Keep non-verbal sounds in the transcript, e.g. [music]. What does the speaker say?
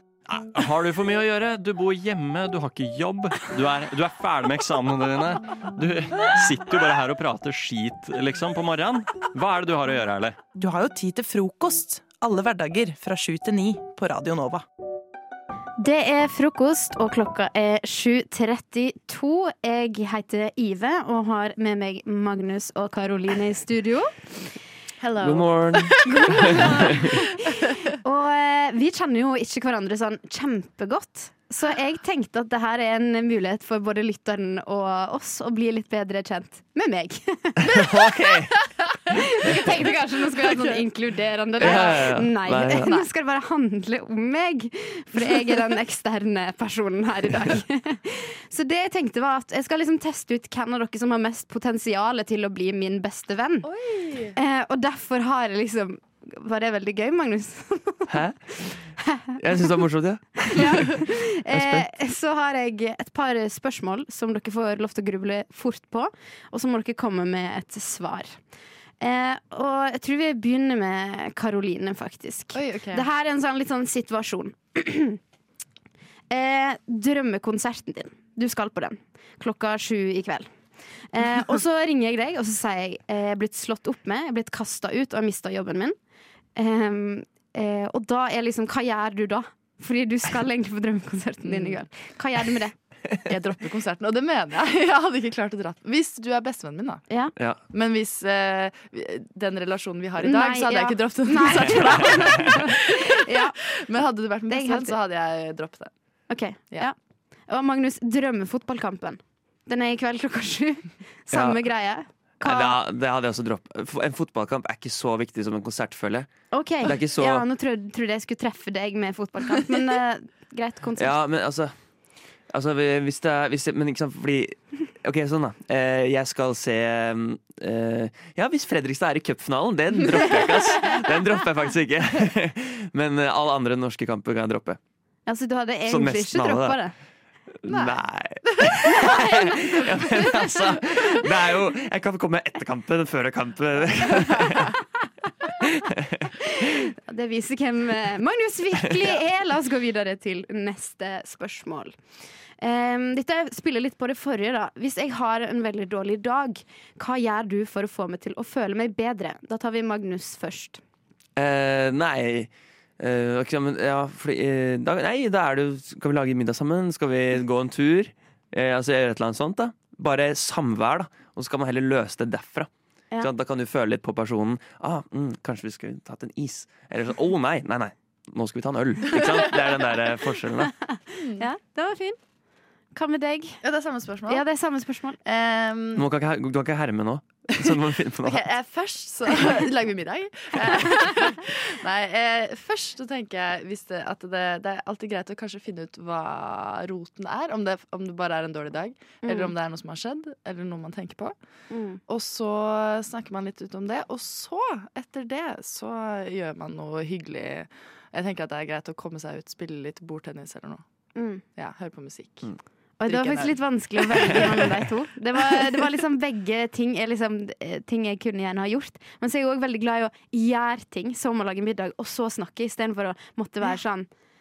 Ah. Har du for mye å gjøre? Du bor hjemme, du har ikke jobb. Du er, du er ferdig med eksamene dine. Du sitter jo bare her og prater skit, liksom, på morgenen. Hva er det du har å gjøre, Erle? Du har jo tid til frokost alle hverdager fra sju til ni på Radio Nova. Det er frokost, og klokka er 7.32. Jeg heter Ive og har med meg Magnus og Karoline i studio. Hello. morgen. Og eh, vi kjenner jo ikke hverandre sånn kjempegodt. Så jeg tenkte at det her er en mulighet for både lytteren og oss å bli litt bedre kjent med meg. Jeg tenkte kanskje nå skal vi ha sånn inkluderende Ja, ja, ja. Nei. Nei, ja. nå skal det bare handle om meg. For jeg er den eksterne personen her i dag. Så det jeg tenkte var at jeg skal liksom teste ut hvem av dere som har mest potensial til å bli min beste venn. Eh, og derfor har jeg liksom Var det veldig gøy, Magnus? Hæ? Jeg syns det var morsomt, ja. [laughs] Eh, så har jeg et par spørsmål som dere får lov til å gruble fort på. Og så må dere komme med et svar. Eh, og jeg tror vi begynner med Karoline, faktisk. Det her er en sånn, litt sånn situasjon. eh, drømmekonserten din. Du skal på den klokka sju i kveld. Eh, og så ringer jeg deg, og så sier jeg eh, jeg er blitt slått opp med, jeg er blitt kasta ut og har mista jobben min. Ehm, eh, og da er liksom Hva gjør du da? Fordi du skal egentlig på drømmekonserten din i kveld. Hva gjør du med det? Jeg dropper konserten, og det mener jeg. [laughs] Jeg hadde ikke klart å dra Hvis du er bestevennen min, da. Ja. Ja. Men hvis eh, den relasjonen vi har i dag, Nei, så ja. hadde jeg ikke droppet en Nei. konsert [laughs] for deg. [laughs] Men hadde du vært min Det er bestevenn, helt- så hadde jeg droppet det. Ok, ja. Og Magnus, drømmefotballkampen. Den er i kveld klokka sju. Samme Ja. greie. Nei, det, ha- det hadde jeg også droppet. En fotballkamp er ikke så viktig som en konsertfølge. Ok, Det er ikke så ja, Nå trodde, trodde jeg skulle treffe deg med fotballkamp, [laughs] men eh, greit. Konsert. Ja, men altså, altså vi- hvis det er hvis det, Men ikke sant, fordi Ok, sånn, da. Eh, jeg skal se eh, Ja, hvis Fredrikstad er i cupfinalen, den dropper jeg ikke, ass. Den dropper jeg faktisk ikke. [laughs] men eh, alle andre norske kamper kan jeg droppe. Altså, du hadde Så egentlig nesten ikke alle, droppa da. det. Nei. [laughs] ja, men altså, det er jo Jeg kan komme etter kampen, før kampen. Det viser hvem eh, Magnus [laughs] virkelig er. La oss gå videre til neste spørsmål. Um, dette spiller litt på det forrige. da Hvis jeg har en veldig dårlig dag, hva gjør du for å få meg til å føle meg bedre? Da tar vi Magnus først. Eh, nei Eh, ok, men, ja, fordi, eh, da, Nei, da er det jo Skal vi lage middag sammen? Skal vi gå en tur? Eh, altså gjøre et eller annet sånt da Bare samvær da Og så kan man heller løse det derfra Ja. Ikke sant? Da kan du føle litt på personen ah, mm, Kanskje vi skulle tatt en is Eller sånn, å nei, nei, nei nå skal vi ta en øl. Ikke sant? Det er den der eh, forskjellen, da. [laughs] Ja, den var fin. Hva med deg? Ja, det er samme spørsmål. Eh, Ja, det er samme spørsmål. Du må ikke, du kan ikke herme nå. [laughs] Så du må finne på noe. ehm, Ok, eh, først så [laughs] lager vi middag. Eh, [laughs] Nei, eh, først så tenker jeg hvis det, at det, det er alltid greit å kanskje finne ut hva roten er. Om det, om det bare er en dårlig dag, Mm. eller om det er noe som har skjedd, eller noe man tenker på. Mm. Og så snakker man litt ut om det, og så, etter det, så gjør man noe hyggelig. Jeg tenker at det er greit å komme seg ut, spille litt bordtennis eller noe. Mm. Ja, høre på musikk. Oi, det var Drikke en faktisk øl. litt vanskelig å velge mellom de to. Det var, det var liksom begge ting er liksom eh, ting jeg kunne gjerne ha gjort. Men så er jeg òg veldig glad i å gjøre ting, som å lage middag, og så snakke, istedenfor å måtte være sånn